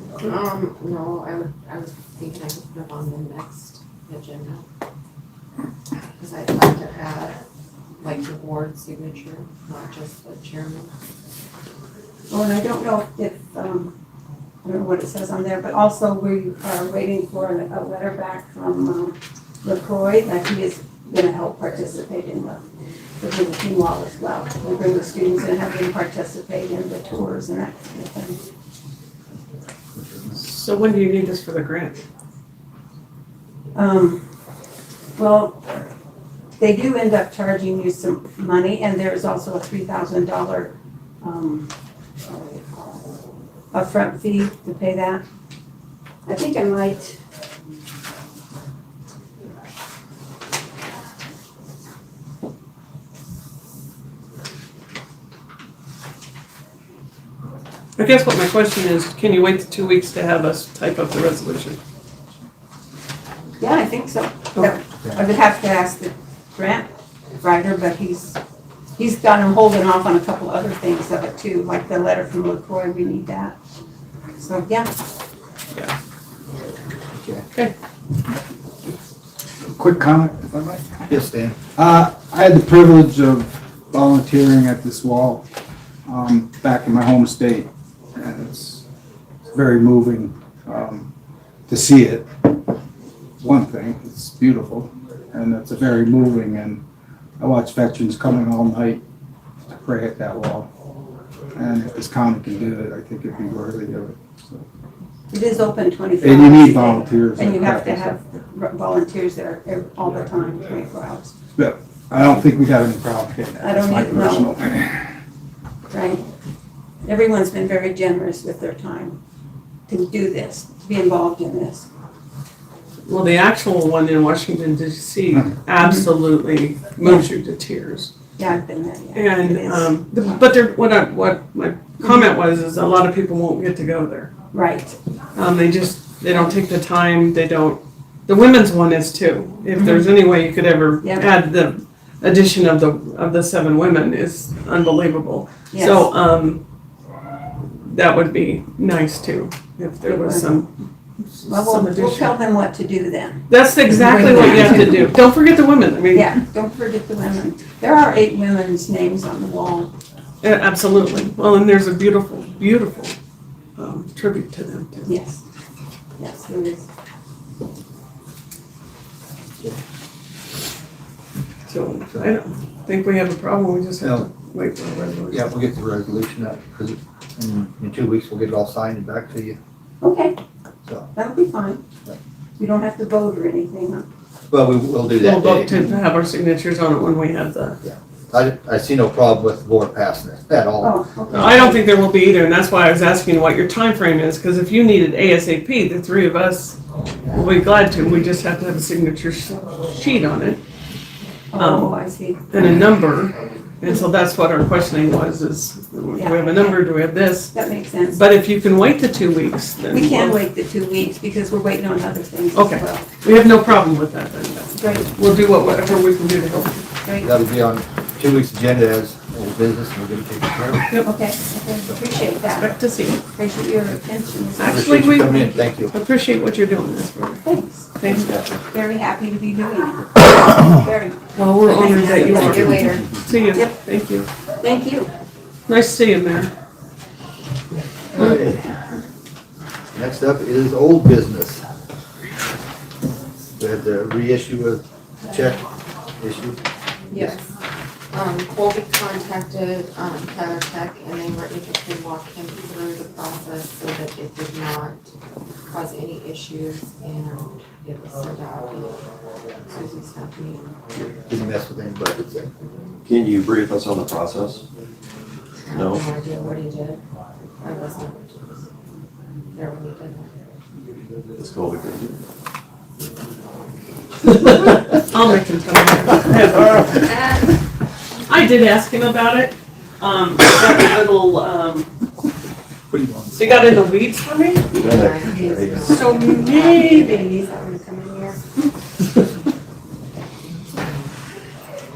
Um, no, I would, I was thinking I could put it on the next agenda. Cause I'd like to add, like, the board signature, not just the chairman. Well, and I don't know if, um, I don't know what it says on there, but also we are waiting for a a letter back from, um, LaCroy that he is gonna help participate in the, the Hurricane Wall as well. We bring the students and have them participate in the tours and that kind of thing. So when do you need this for the grant? Um, well, they do end up charging you some money and there is also a three thousand dollar, um, upfront fee to pay that. I think I might. I guess what my question is, can you wait the two weeks to have us type up the resolution? Yeah, I think so. Yeah, I would have to ask the grant writer, but he's, he's got him holding off on a couple other things of it too, like the letter from LaCroy, we need that. So, yeah, Quick comment, if I might. Yes, Dan? Uh, I had the privilege of volunteering at this wall um, back in my home state, and it's very moving um, to see it. One thing, it's beautiful, and it's very moving, and I watch veterans coming all night to pray at that wall. And if this county can do it, I think it'd be worthy of it. so. it is open twenty-four hours. And you a need day. volunteers. And you have to have volunteers there ev- all the time, twenty-four hours, I don't think we have any problem getting that. I don't That's my need- no. personal opinion. right? Everyone's been very generous with their time to do this, to be involved in this. Well, the actual one in Washington DC absolutely moves you to tears. Yeah, I've been there, yeah. And, It is. um, the- but there, what I, what my comment was, is a lot of people won't get to go there. Right, Um, they just, they don't take the time, they don't, the women's one is too. If there's any way you could ever Yep. add the addition of the, of the seven women is unbelievable. yes. So, um, that would be nice too, if there was some, Well, some we'll, we'll tell addition. them what to do then. That's exactly what you have to do. Don't forget the women, I mean, uh, Yeah, don't forget the women. There are eight women's names on the wall. absolutely. Well, and there's a beautiful, beautiful, um, tribute to them too. Yes. Yes, there is. So I don't think we have a problem, we just have to wait for a Yeah, resolution. we'll get the resolution out, because in in two weeks, we'll get it all signed and back to you. Okay, So- that'll be fine. You don't have to vote or anything. huh? Well, we will do We'll that vote day. to have our signatures on it when we have the, I, I see no problem with the board passing it at all. Oh, okay. I don't think there will be either, and that's why I was asking what your time frame is, because if you needed ASAP, the three of us will be glad to, we just have to have a signature sh- sheet on it Oh, I see. and a number. And so that's what our questioning was, is do we have a number, do we have this? That makes sense. But if you can wait the two weeks, then. We can we'll- wait the two weeks because we're waiting on other things as Okay. well. We have no problem with that then. Great, We'll do what- whatever we can do to help. great. That'll be on two weeks' agenda as old business, and we'll get it taken care of. Okay, okay, appreciate that. Expect to see. it. Appreciate your attention. Actually, Appreciate you we- coming in, thank you. Appreciate what you're doing this for. Thanks. Thanks. Very happy to be doing it. Very. Well, we're honored that you Thank you are. later. See you. Yep. Thank you. Thank you. Nice to see you, Mayor. Okay. Next up is old business. We had the reissue of check issue. Yes. Um, Colby contacted, um, Tyler Tech and they were able to walk him through the process so that it did not cause any issues and it was sent out. and Susie's company. Didn't mess with anybody. Can you brief us on the process? I have No. No idea what he did. I wasn't there when he did that. It's called a. I'll make him tell you. I did ask him about it. Um, got a little, um, What do you want? they got in the weeds for me, Mm-hmm. Nine days ago. so maybe